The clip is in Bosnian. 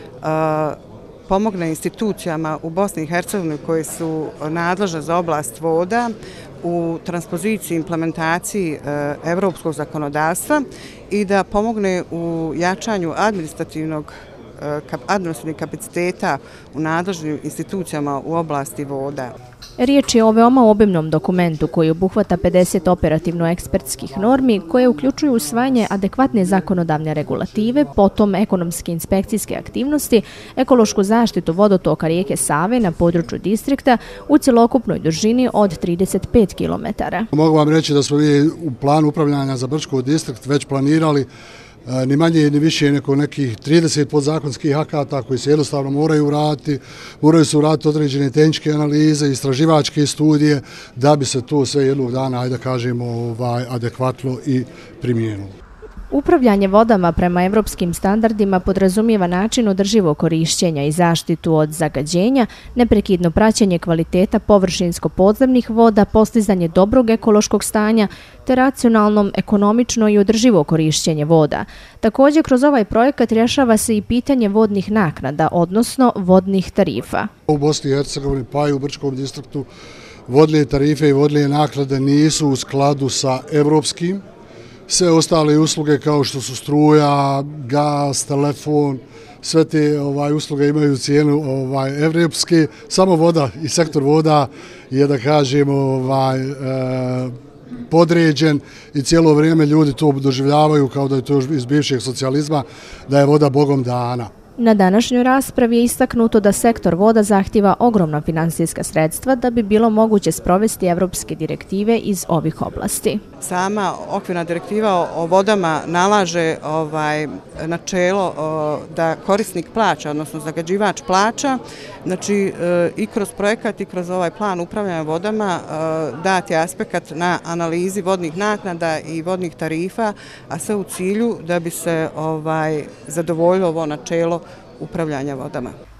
pomogne institucijama u Bosni i Hercegovini koje su nadležne za oblast voda u transpoziciji i implementaciji e, evropskog zakonodavstva i da pomogne u jačanju administrativnog administrativnih kapaciteta u nadležnim institucijama u oblasti voda. Riječ je o veoma obimnom dokumentu koji obuhvata 50 operativno-ekspertskih normi koje uključuju usvajanje adekvatne zakonodavne regulative, potom ekonomske inspekcijske aktivnosti, ekološku zaštitu vodotoka rijeke Save na području distrikta u cjelokupnoj dužini od 35 km. Mogu vam reći da smo vi u planu upravljanja za Brčkov distrikt već planirali ni manje ni više neko nekih 30 podzakonskih akata koji se jednostavno moraju uraditi, moraju se vratiti određene tehničke analize, istraživačke studije da bi se to sve jednog dana, ajde kažemo, ovaj, adekvatno i primijenilo. Upravljanje vodama prema evropskim standardima podrazumijeva način održivog korišćenja i zaštitu od zagađenja, neprekidno praćenje kvaliteta površinsko-podzemnih voda, postizanje dobrog ekološkog stanja, te racionalnom, ekonomično i održivo korišćenje voda. Također, kroz ovaj projekat rješava se i pitanje vodnih naknada, odnosno vodnih tarifa. U Bosni i Hercegovini pa i u Brčkom distriktu vodne tarife i vodne naknade nisu u skladu sa evropskim sve ostale usluge kao što su struja, gas, telefon, sve te ovaj usluge imaju cijenu ovaj evropske, samo voda i sektor voda je da kažemo ovaj e, podređen i cijelo vrijeme ljudi to doživljavaju kao da je to iz bivšeg socijalizma da je voda bogom dana. Na današnjoj raspravi je istaknuto da sektor voda zahtjeva ogromna finansijska sredstva da bi bilo moguće sprovesti evropske direktive iz ovih oblasti. Sama okvirna direktiva o vodama nalaže ovaj načelo da korisnik plaća, odnosno zagađivač plaća, znači e, i kroz projekat i kroz ovaj plan upravljanja vodama e, dati aspekt na analizi vodnih naknada i vodnih tarifa, a sve u cilju da bi se ovaj zadovoljilo ovo načelo upravljanja vodama.